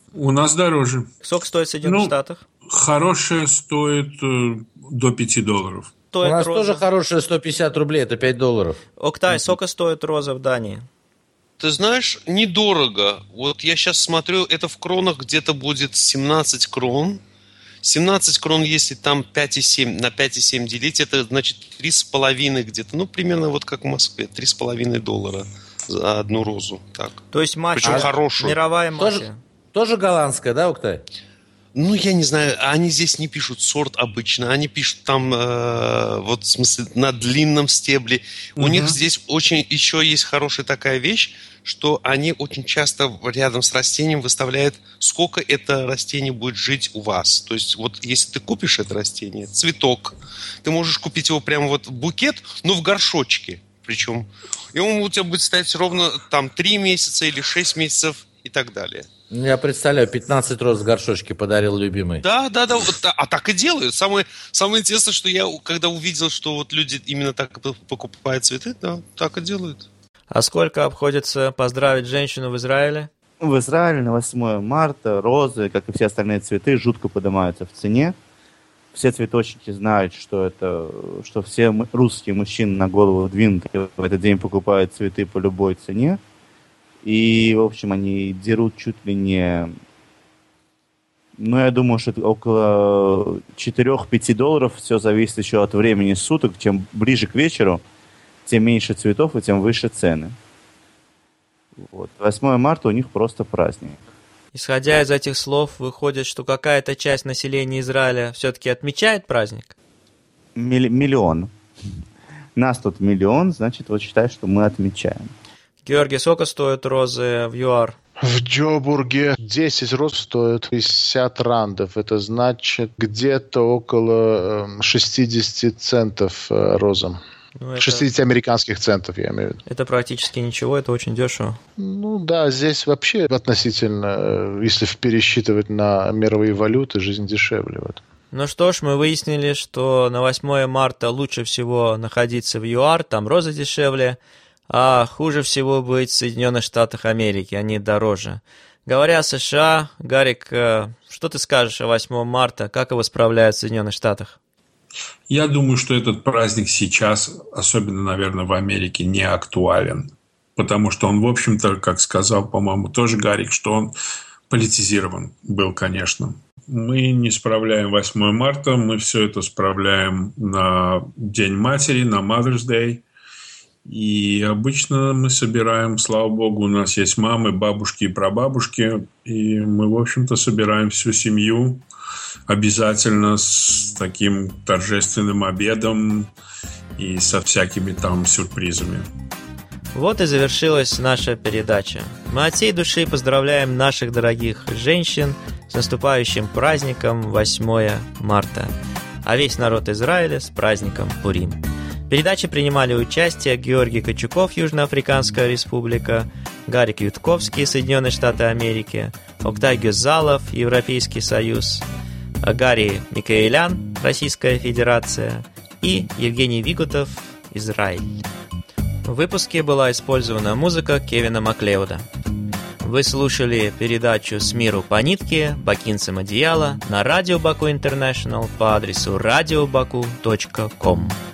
У нас дороже. Сколько стоит в Соединенных ну, Штатах? Хорошая стоит э, до 5 долларов. Стоит У нас роза. тоже хорошая 150 рублей, это 5 долларов. Октай, сколько стоит роза в Дании? Ты знаешь, недорого. Вот я сейчас смотрю, это в кронах где-то будет 17 крон. 17 крон, если там 5,7 на 5,7 делить, это значит 3,5 где-то. Ну, примерно вот как в Москве, 3,5 доллара за одну розу. Так. То есть махия, Причем хорошую. мировая махия. Тоже, тоже голландская, да, Уктай? Ну, я не знаю, они здесь не пишут сорт обычно, они пишут там, э, вот в смысле, на длинном стебле. У них здесь очень еще есть хорошая такая вещь, что они очень часто рядом с растением выставляют, сколько это растение будет жить у вас. То есть вот если ты купишь это растение, цветок, ты можешь купить его прямо вот в букет, но в горшочке. Причем, и он у тебя будет стоять ровно там 3 месяца или 6 месяцев и так далее. Я представляю, 15 роз в горшочке подарил любимый. Да, да, да, вот, а так и делают. Самое, самое интересное, что я, когда увидел, что вот люди именно так покупают цветы, да, так и делают. А сколько обходится поздравить женщину в Израиле? В Израиле на 8 марта розы, как и все остальные цветы, жутко поднимаются в цене. Все цветочники знают, что это, что все русские мужчины на голову двинутые в этот день покупают цветы по любой цене. И, в общем, они дерут чуть ли не... Ну, я думаю, что около 4-5 долларов. Все зависит еще от времени суток. Чем ближе к вечеру, тем меньше цветов и тем выше цены. Вот. 8 марта у них просто праздник. Исходя из этих слов, выходит, что какая-то часть населения Израиля все-таки отмечает праздник? Миллион. Нас тут миллион, значит, вот считай, что мы отмечаем. Георгий, сколько стоят розы в ЮАР? В Джобурге 10 роз стоит 50 рандов. Это значит где-то около 60 эм, центов э, розам. Ну, это... 60 американских центов, я имею в виду. Это практически ничего, это очень дешево. Ну да, здесь вообще относительно, э, если пересчитывать на мировые валюты, жизнь дешевле. Вот. Ну что ж, мы выяснили, что на 8 марта лучше всего находиться в ЮАР, там розы дешевле, а хуже всего быть в Соединенных Штатах Америки, они дороже. Говоря о США, Гарик, э, что ты скажешь о 8 марта? Как его справляют в Соединенных Штатах? Я думаю, что этот праздник сейчас, особенно, наверное, в Америке, не актуален. Потому что он, в общем-то, как сказал, по-моему, тоже Гарик, что он политизирован был, конечно. Мы не справляем 8 марта, мы все это справляем на День матери, на Mother's Day. И обычно мы собираем, слава богу, у нас есть мамы, бабушки и прабабушки, и мы, в общем-то, собираем всю семью обязательно с таким торжественным обедом и со всякими там сюрпризами. Вот и завершилась наша передача. Мы от всей души поздравляем наших дорогих женщин с наступающим праздником 8 марта, а весь народ Израиля с праздником Пурим. Передаче принимали участие Георгий Кочуков, Южноафриканская республика, Гарик Ютковский, Соединенные Штаты Америки, Октай Гюзалов, Европейский Союз, Гарри Микаэлян, Российская Федерация и Евгений Вигутов, Израиль. В выпуске была использована музыка Кевина Маклеуда. Вы слушали передачу «С миру по нитке» бакинцем одеяла на радио Баку Интернешнл по адресу radiobaku.com.